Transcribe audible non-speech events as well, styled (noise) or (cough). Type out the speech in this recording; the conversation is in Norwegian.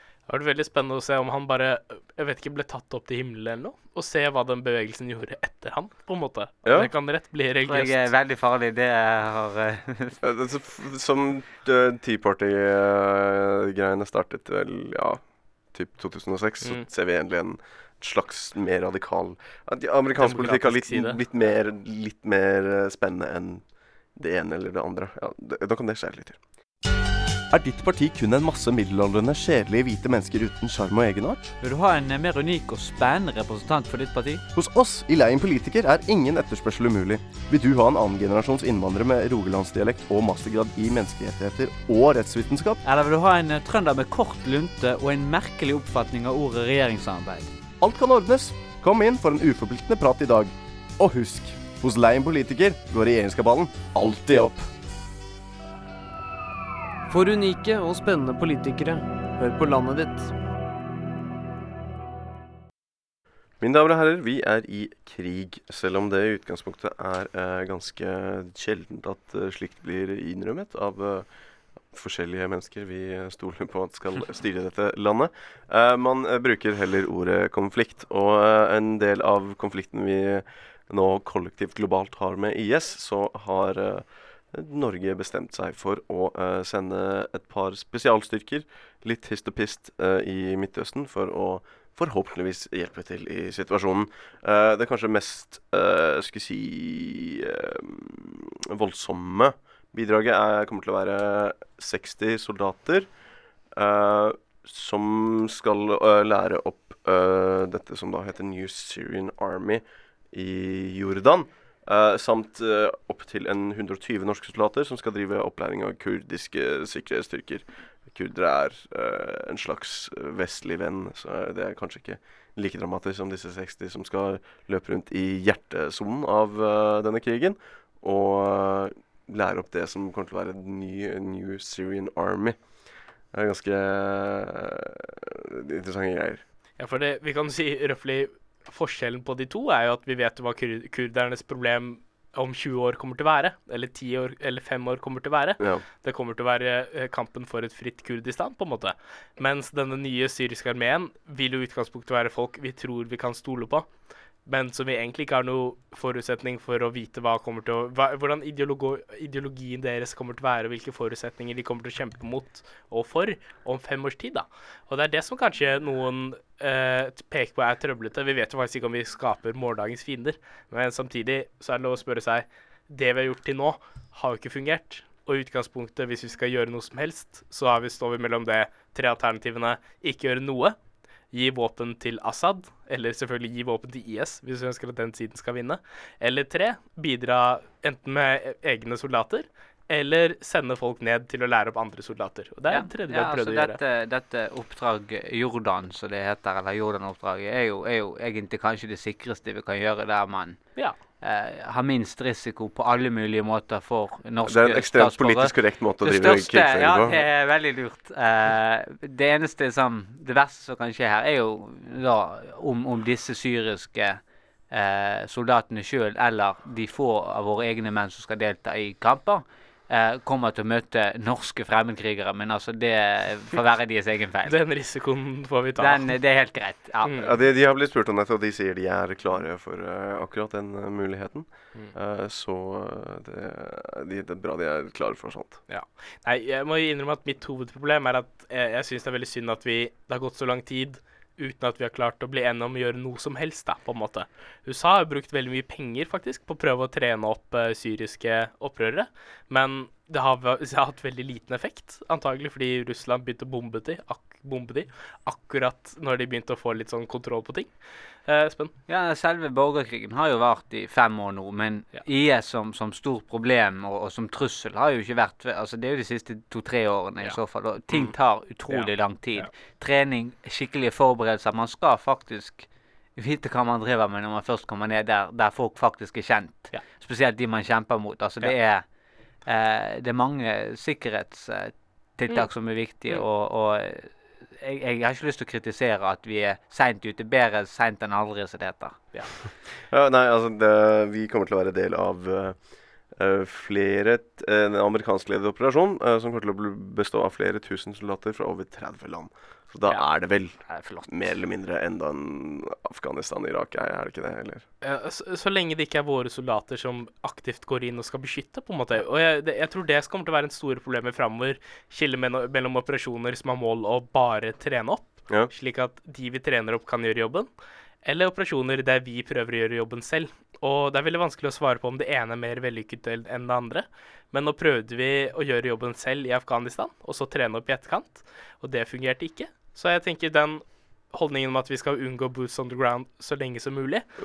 Det har vært veldig spennende å se om han bare jeg vet ikke, ble tatt opp til himmelen eller noe, og se hva den bevegelsen gjorde etter han, på en måte. Ja. Det kan rett bli religiøst. Det er veldig farlig. Det har eh, (laughs) Eh, så Som uh, Tea Party-greiene startet vel, ja, typ 2006, så Mm. ser vi egentlig en slags mer radikal Amerikansk politikk har litt, blitt mer, litt mer eh, spennende enn det ene eller det andre. Ja, da kan det skje litt til. Er ditt parti kun en masse middelaldrende, kjedelige hvite mennesker uten sjarm og egenart? Vil du ha en eh, mer unik og spennende representant for ditt parti? Hos oss i Leien politiker er ingen etterspørsel umulig. Vil du ha en annengenerasjons innvandrer med rogalandsdialekt og mastergrad i menneskerettigheter og rettsvitenskap? Eller vil du ha en eh, trønder med kort lunte og en merkelig oppfatning av ordet regjeringssamarbeid? Alt kan ordnes. Kom inn for en uforpliktende prat i dag. Og husk, hos Leien politiker går regjeringskabalen alltid opp. For unike og spennende politikere, hør på landet ditt. Mine damer og herrer, vi er i krig, selv om det i utgangspunktet er eh, ganske sjeldent at eh, slikt blir innrømmet av eh, forskjellige mennesker vi eh, stoler på at skal (laughs) styre dette landet. Eh, man eh, bruker heller ordet konflikt, og en del av konflikten vi nå kollektivt globalt har med IS, så har eh, Norge bestemt seg for å eh, sende et par spesialstyrker, litt hist og pist, eh, i Midtøsten for å forhåpentligvis hjelpe til i situasjonen. Eh, det kanskje mest skal si eh, voldsomme bidraget er, kommer til å være 60 soldater som skal lære opp dette som da heter New Syrian Army i Jordan. Eh, samt uh, opptil en 120 norske soldater som skal drive opplæring av kurdiske sikkerhetsstyrker. Kurdere er uh, en slags vestlig venn, så det er kanskje ikke like dramatisk som disse 60 som skal løpe rundt i hjertesonen av uh, denne krigen. Og lære opp det som kommer til å være ny, New Syrian Army. Det er ganske interessante greier. Ja, for det, vi kan si røftlig forskjellen på de to er jo at vi vet hva kur kurdernes problem om 20 år kommer til å være, eller 10 år, eller 5 år kommer til å være. Ja. Det kommer til å være eh, kampen for et fritt Kurdistan, på en måte. Mens denne nye syriske armeen vil jo i utgangspunktet være folk vi tror vi kan stole på. Men som vi egentlig ikke har noen forutsetning for å vite hva kommer til å, hva, hvordan ideologien deres kommer til å være, og hvilke forutsetninger de kommer til å kjempe mot og for om fem års tid. da. Og det er det som kanskje noen eh, peker på er trøblete. Vi vet jo faktisk ikke om vi skaper morgendagens fiender, men samtidig så er det lov å spørre seg Det vi har gjort til nå, har jo ikke fungert. Og i utgangspunktet, hvis vi skal gjøre noe som helst, så vi, står vi mellom det tre alternativene ikke gjøre noe, gi våpen til Assad, eller selvfølgelig gi våpen til IS hvis vi ønsker at den siden skal vinne. Eller tre, bidra enten med egne soldater eller sende folk ned til å lære opp andre soldater. Og det er det tredje ja, har prøvd altså å gjøre. dette, dette oppdrag Jordan, som det heter, eller Jordan-oppdraget, er, er jo egentlig kanskje det sikreste vi kan gjøre der man Ja. Eh, har minst risiko på alle mulige måter for norske Det er en ekstremt politisk korrekt måte å Det drive største- krigføring ja, det er veldig lurt. Eh, det eneste som Det verste som kan skje her, er jo da om, om disse syriske eh, soldatene sjøl, eller de få av våre egne menn som skal delta i kamper, eh, kommer til å møte norske fremmedkrigere. Men altså, det får være deres egen feil. (laughs) Den risikoen får vi ta. Den, det er helt greit. Ja. Ja, de, de har blitt spurt om dette, og de sier de er klare for uh, akkurat den uh, muligheten. Eh, så eh, det, de, det er bra de er klare for sånt. Ja. Nei, jeg må innrømme at mitt hovedproblem er at jeg, jeg syns det er veldig synd at vi Det har gått så lang tid uten at vi har klart å bli enige om å gjøre noe som helst, da, på en måte. USA har brukt veldig mye penger, faktisk, på å prøve å trene opp uh, syriske opprørere, men det har, (laughs) det har hatt veldig liten effekt, antagelig fordi Russland begynte å bombe til ak bombe de akkurat når de begynte å få litt sånn kontroll på ting. Eh, Ja, Selve borgerkrigen har jo vart i fem år nå, men IS som, som stort problem og, og som trussel har jo ikke vært altså Det er jo de siste to-tre årene i så fall. Og ting tar utrolig Ja. lang tid. Trening, skikkelige forberedelser. Man skal faktisk vite hva man driver med når man først kommer ned der, der folk faktisk er kjent. Spesielt de man kjemper mot. Altså det er eh, Det er mange sikkerhetstiltak Mm. som er viktige, Mm. og, og jeg, jeg har ikke lyst til å kritisere at vi er seint ute. Bedre seint enn aldri, som det heter. (laughs) Ja, nei, altså det, Vi kommer til å være del av uh, eh, flere t- eh, En amerikanskledet operasjon uh, som kommer til å bestå av flere tusen soldater fra over 30 land. Så da er det vel mer eller mindre enda en Afghanistan-Irak, er er det ikke det? Eller? Ja, så, så lenge det ikke er våre soldater som aktivt går inn og skal beskytte, på en måte. Og jeg, det, jeg tror det kommer til å være en store problemer framover. Skille mellom, operasjoner som har mål å bare trene opp, Ja. slik at de vi trener opp, kan gjøre jobben. Eller operasjoner der vi prøver å gjøre jobben selv. Og det er veldig vanskelig å svare på om det ene er mer vellykket enn det andre. Men nå prøvde vi å gjøre jobben selv i Afghanistan, og så trene opp i etterkant. Og det fungerte ikke. Så jeg tenker den holdningen om at vi skal unngå boots on the ground så lenge som mulig,